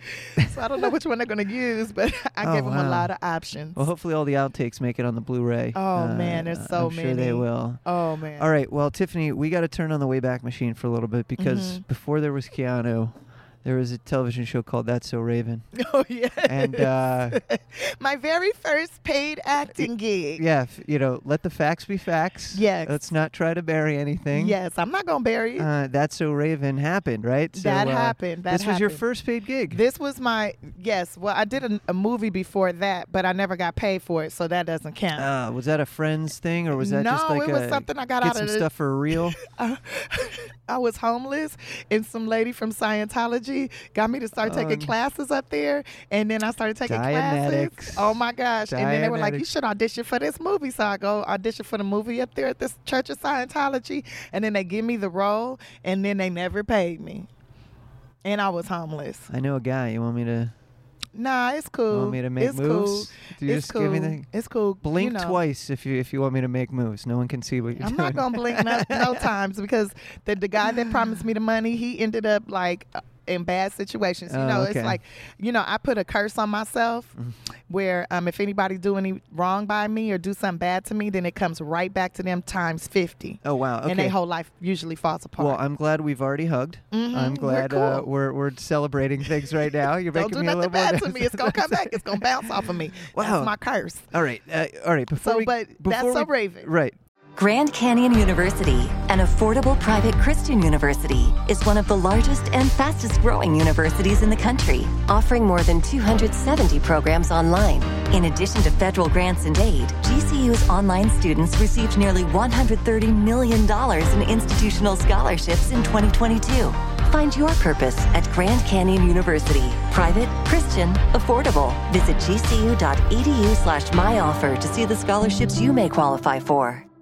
So I don't know which one they're going to use, but I Oh, gave them wow. a lot of options. Well, hopefully all the outtakes make it on the Blu-ray. Uh, Oh, man, there's so I'm Sure they many. will. oh, man. All right. Well, Tiffany, we got to turn on the Wayback Machine for a little bit Mm-hmm. because before there was Keanu, there was a television show called That's So Raven, Oh, yeah. and uh, My very first paid acting gig. yeah, f- you know, let the facts be facts. Yes. Let's not try to bury anything. Yes, I'm not going to bury it. uh, that's so Raven happened, right? So, That uh, happened, that this was your happened. first paid gig. This was my yes. Well, I did a, a movie before that, but I never got paid for it, so that doesn't count. uh, was that a friends thing, or was that just No, like it was a, something I got get out some of the- stuff for real? I, I was homeless, and some lady from Scientology got me to start taking Um, classes up there. And then I started taking Dianetics. classes. Oh my gosh! And then they were like, "You Dianetics. should audition for this movie." So I go audition for the movie up there at this Church of Scientology, and then they give me the role, and then they never paid me. And I was homeless. I know a guy. You want me to Nah, it's cool. want me to make it's moves? Cool. Do you it's just cool. give me the- It's cool. blink you know. twice if you if you want me to make moves? No one can see what you're I'm doing. not gonna blink no, no times because the the guy that promised me the money, he ended up like uh, in bad situations. You Oh, know, okay. Mm. it's like, you know, I put a curse on myself where um, if anybody do any wrong by me or do something bad to me, then it comes right back to them times fifty. Oh wow. Okay. And their whole life usually falls apart. well, I'm glad we've already hugged. I'm Mm-hmm. we're glad uh, cool. we're we're celebrating things right now. You're don't making do me a little nothing more bad to me. It's gonna come back. It's gonna bounce off of me. Wow. That's my curse. All right, uh, all right. Before So, we, but before that's so we- Raven. Right. Grand Canyon University, an affordable private Christian university, is one of the largest and fastest growing universities in the country, offering more than 270 programs online. In addition to federal grants and aid, GCU's online students received nearly $130 million in institutional scholarships in 2022. Find your purpose at Grand Canyon University. Private, Christian, affordable. Visit gcu.edu E slash myoffer to see the scholarships you may qualify for.